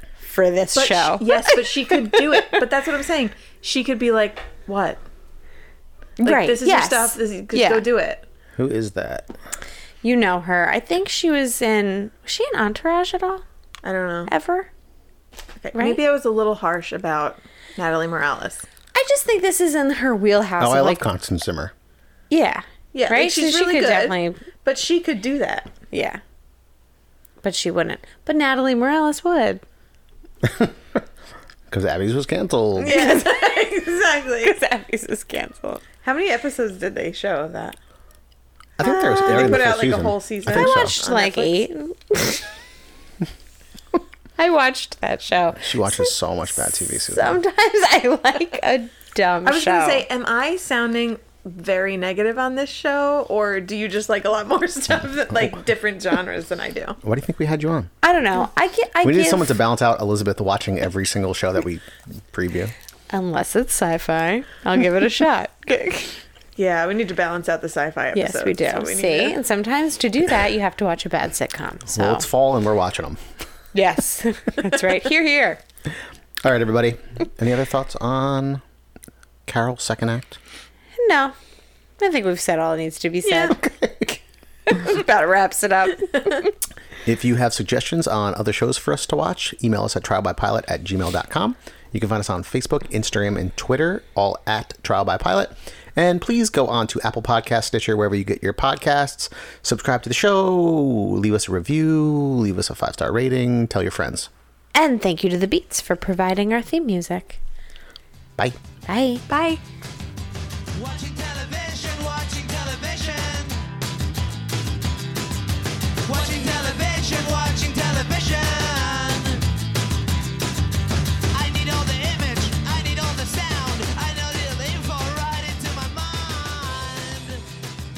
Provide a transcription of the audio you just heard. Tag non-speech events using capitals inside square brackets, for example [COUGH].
for this But she- show. yes, but she could [LAUGHS] do it. But that's what I'm saying. She could be like, what? Like, right. This is yes. your stuff. This is, Yeah. Go do it. Who is that? You know her. I think she was in. Was she in Entourage at all? I don't know. Ever? Okay, right? Maybe I was a little harsh about Natalie Morales. I just think this is in her wheelhouse. Oh, of I love like, Constance Zimmer. yeah, Yeah, like, right. she's so really she could good. definitely, But she could do that. yeah. But she wouldn't. But Natalie Morales would. Because Abby's was canceled. [LAUGHS] Yes, exactly. Abby's is canceled. [LAUGHS] How many episodes did they show of that? I think there was airing the they put first out, like, a season. whole I season. I think so. watched like eight. [LAUGHS] I watched that show. She watches so much bad TV. Susan. Sometimes I like a dumb I was show. going to say, am I sounding very negative on this show, or do you just like a lot more [LAUGHS] stuff that like different genres than I do? Why do you think we had you on? I don't know. I get. I We need give- someone to balance out Elizabeth watching every single show that we preview. Unless it's sci-fi, I'll give it a shot. [LAUGHS] Yeah, we need to balance out the sci-fi [LAUGHS] episodes. Yes, we do. That's what we need See, to- and sometimes to do that, you have to watch a bad sitcom. So Well, it's fall and we're watching them. [LAUGHS] yes, that's right. Here, here. All right, everybody. Any other thoughts on Carol second act? No, I think we've said all that needs to be said. [LAUGHS] About wraps it up. If you have suggestions on other shows for us to watch, email us at trialbypilot at gmail.com. You can find us on Facebook, Instagram, and Twitter, all at Trial by Pilot. And please go on to Apple Podcasts, Stitcher, wherever you get your podcasts. Subscribe to the show, leave us a review, leave us a five star rating, tell your friends. And thank you to the Beats for providing our theme music. Bye. Bye. Bye. Watching television, watching television. Watching television, watching television.